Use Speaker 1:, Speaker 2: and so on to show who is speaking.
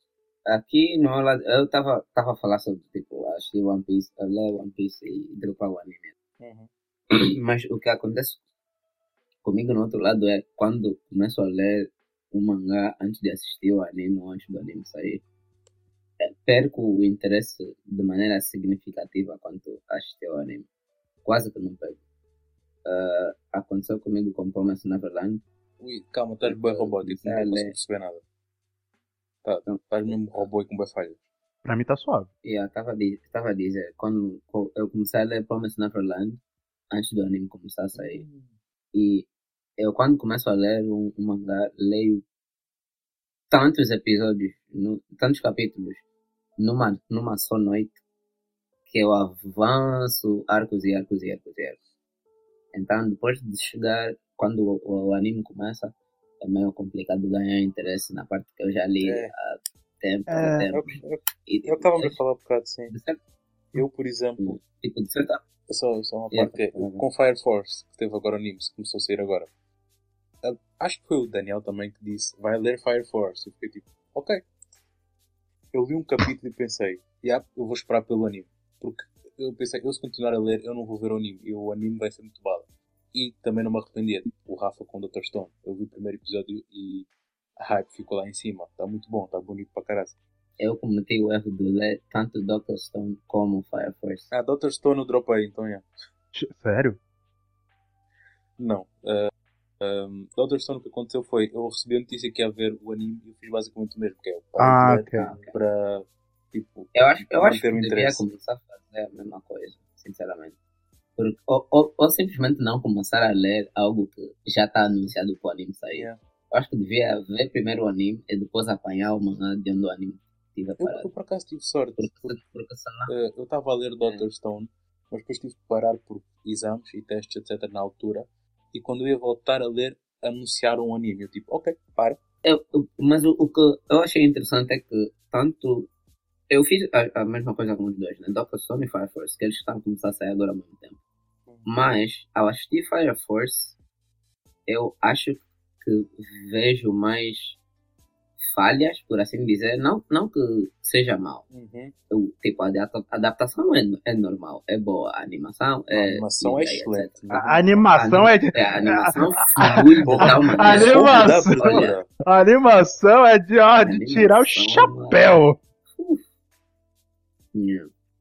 Speaker 1: aqui no eu tava, tava a falar sobre, tipo, que One Piece, eu leio One Piece e dropar o anime. Mas o que acontece comigo no outro lado é quando começo a ler o mangá antes de assistir o anime ou antes do anime sair, é, perco o interesse de maneira significativa quanto a assistir o anime. Quase que não pego. Ah, aconteceu comigo com Promise Neverland.
Speaker 2: Ui, calma, estás bem robótico, não
Speaker 1: Ah,
Speaker 2: consigo
Speaker 1: lê.
Speaker 2: perceber nada. Tá, estás mesmo robô e com bem falhas.
Speaker 3: Pra mim tá suave.
Speaker 1: E eu estava a dizer, quando eu comecei a ler Promise Neverland, antes do anime começar a sair, e eu quando começo a ler um, um mangá, leio tantos episódios, nu- tantos capítulos, numa, numa só noite, que eu avanço arcos e arcos e arcos e arcos. Então, depois de chegar, quando o, o anime começa, é meio complicado ganhar interesse na parte que eu já li
Speaker 2: É.
Speaker 1: há tempo,
Speaker 3: É,
Speaker 1: tempo.
Speaker 2: Eu estava a falar um bocado assim.
Speaker 1: certa,
Speaker 2: Eu, por exemplo,
Speaker 1: tipo, de certa
Speaker 2: só, só uma
Speaker 1: Yeah.
Speaker 2: parte que é, com Fire Force, que teve agora o anime, que começou a sair agora. Acho que foi o Daniel também que disse, vai ler Fire Force. Eu fiquei tipo, ok. Eu li um capítulo e pensei, yeah, eu vou esperar pelo anime. Porque eu pensei, eu se continuar a ler, eu não vou ver o anime. E o anime vai ser muito bala. E também não me arrependia. Tipo, o Rafa com o Dr. Stone. Eu vi o primeiro episódio e a hype ficou lá em cima. Está muito bom, está bonito para caralho.
Speaker 1: Eu cometi o erro de ler tanto Dr. Stone como Fire Force.
Speaker 2: Ah, Dr. Stone eu dropei, então é.
Speaker 3: Sério?
Speaker 2: Não. Uh, um, Dr. Stone o que aconteceu foi, eu recebi a notícia que ia ver o anime e eu fiz basicamente o mesmo, que é o
Speaker 3: Ah,
Speaker 2: para,
Speaker 3: ok.
Speaker 2: para tipo,
Speaker 1: Eu acho, eu acho que devia
Speaker 2: interesse.
Speaker 1: começar a fazer a mesma coisa, sinceramente. Porque, ou, ou, ou simplesmente não começar a ler algo que já está anunciado para o anime sair.
Speaker 2: Yeah.
Speaker 1: Eu acho que devia ver primeiro o anime e depois apanhar o mangá de onde o anime estiver
Speaker 2: Eu,
Speaker 1: parado.
Speaker 2: eu por acaso tive sorte.
Speaker 1: Porque,
Speaker 2: porque,
Speaker 1: porque senão.
Speaker 2: uh, eu estava a ler Dr. Stone, mas depois tive que parar por exames e testes, etc. na altura. E quando eu ia voltar a ler, anunciaram um anime. Eu tipo, ok, para.
Speaker 1: Eu- mas o, o que eu achei interessante é que tanto. Eu fiz a, a mesma coisa com os dois, né? Dr. Stone e Fire Force, que eles estão a começar a sair agora ao mesmo tempo. Mas, ao assistir Fire Force, eu acho que vejo mais falhas, por assim dizer. Não, não que seja mal.
Speaker 2: Uhum.
Speaker 1: Eu, tipo, a adapta- a adaptação é, é normal, é boa. A animação é.
Speaker 2: A animação é
Speaker 1: e
Speaker 2: excelente.
Speaker 3: A animação é de.
Speaker 1: É, a animação flui de tal maneira.
Speaker 3: Animação.
Speaker 2: Da abertura.
Speaker 3: A animação é de, ó, de tirar o chapéu.
Speaker 1: Yeah.